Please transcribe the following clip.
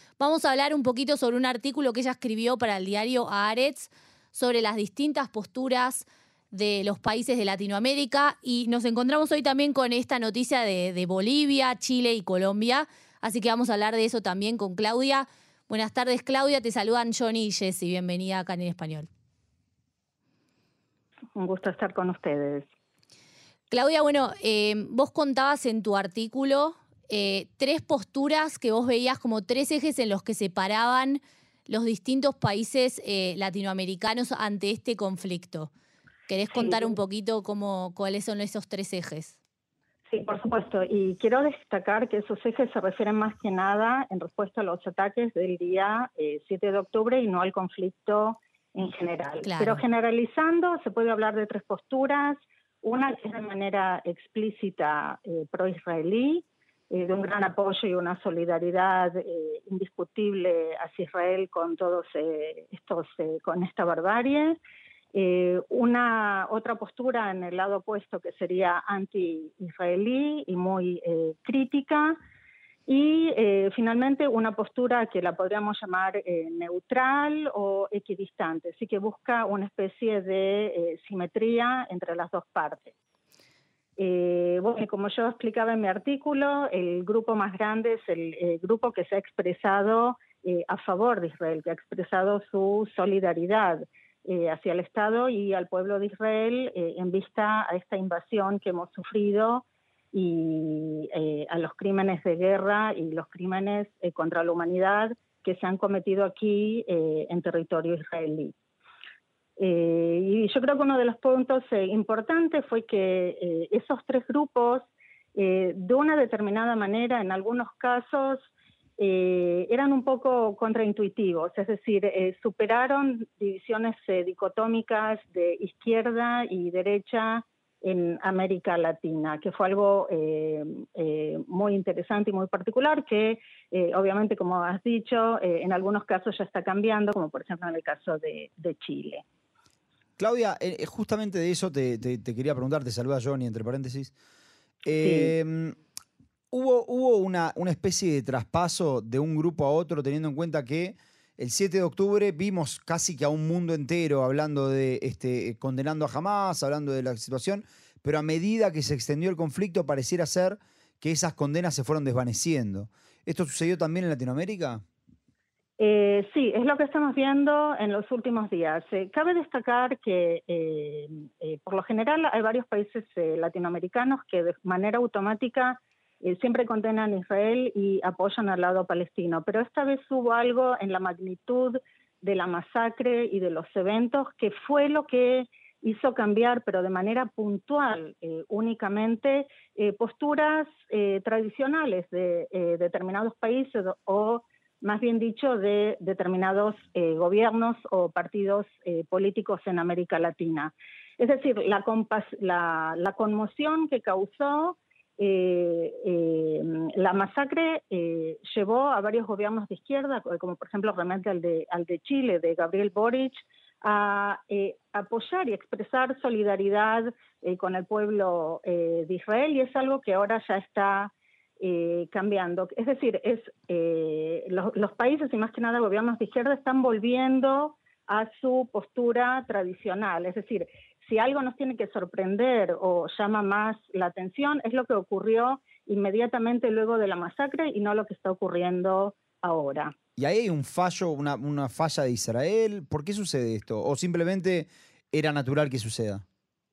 Vamos a hablar un poquito sobre un artículo que ella escribió para el diario Aretz sobre las distintas posturas de los países de Latinoamérica y nos encontramos hoy también con esta noticia de, Bolivia, Chile y Colombia. Así que vamos a hablar de eso también con Claudia. Buenas tardes, Claudia. Te saludan Johnny y Jessy. Bienvenida acá en Español. Un gusto estar con ustedes. Claudia, bueno, eh, vos contabas en tu artículo eh, tres posturas que vos veías como tres ejes en los que separaban los distintos países eh, latinoamericanos ante este conflicto. ¿Querés contar un poquito cómo, cuáles son esos tres ejes? Sí, por supuesto. Y quiero destacar que esos ejes se refieren más que nada en respuesta a los ataques del día 7 eh, de octubre y no al conflicto en general. Pero generalizando, se puede hablar de tres posturas. Una que es de manera explícita eh, pro-israelí, eh, de un gran apoyo y una solidaridad indiscutible hacia Israel con todos estos, con esta barbarie. Eh, una otra postura en el lado opuesto que sería anti-israelí y muy eh, crítica. Y eh, finalmente una postura que la podríamos llamar neutral o equidistante, así que busca una especie de simetría entre las dos partes. bueno, como yo explicaba en mi artículo, el grupo más grande es el grupo que se ha expresado a favor de Israel, que ha expresado su solidaridad eh, hacia el Estado y al pueblo de Israel eh, en vista a esta invasión que hemos sufrido y eh, a los crímenes de guerra y los crímenes contra la humanidad que se han cometido aquí en territorio israelí. y yo creo que uno de los puntos importantes fue que esos tres grupos, de una determinada manera, en algunos casos, eh, eran un poco contraintuitivos, es decir, eh, superaron divisiones eh, dicotómicas de izquierda y derecha en América Latina, que fue algo muy interesante y muy particular, que obviamente, como has dicho, en algunos casos ya está cambiando, como por ejemplo en el caso de, Chile. Claudia, justamente de eso te, quería preguntar, te saluda Johnny, entre paréntesis. Sí hubo, una, especie de traspaso de un grupo a otro, teniendo en cuenta que el 7 de octubre vimos casi que a un mundo entero hablando de, este, condenando a Hamas, hablando de la situación, pero a medida que se extendió el conflicto pareciera ser que esas condenas se fueron desvaneciendo. ¿Esto sucedió también en Latinoamérica? Eh, sí, es lo que estamos viendo en los últimos días. Eh, cabe destacar que eh, por lo general hay varios países latinoamericanos que de manera automática eh, siempre condenan a Israel y apoyan al lado palestino, pero esta vez hubo algo en la magnitud de la masacre y de los eventos que fue lo que hizo cambiar, pero de manera puntual, eh, únicamente, eh, posturas tradicionales de determinados países o, más bien dicho, de determinados gobiernos o partidos políticos en América Latina. Es decir, la, la conmoción que causó eh, eh, la masacre eh, llevó a varios gobiernos de izquierda, como por ejemplo realmente al de, al de Chile, de Gabriel Boric, a apoyar y expresar solidaridad con el pueblo de Israel y es algo que ahora ya está cambiando. Es decir, es los, los, países y más que nada gobiernos de izquierda están volviendo a su postura tradicional, es decir, si algo nos tiene que sorprender o llama más la atención, es lo que ocurrió inmediatamente luego de la masacre y no lo que está ocurriendo ahora. ¿Y ahí hay un fallo, una, falla de Israel? ¿Por qué sucede esto? ¿O simplemente era natural que suceda?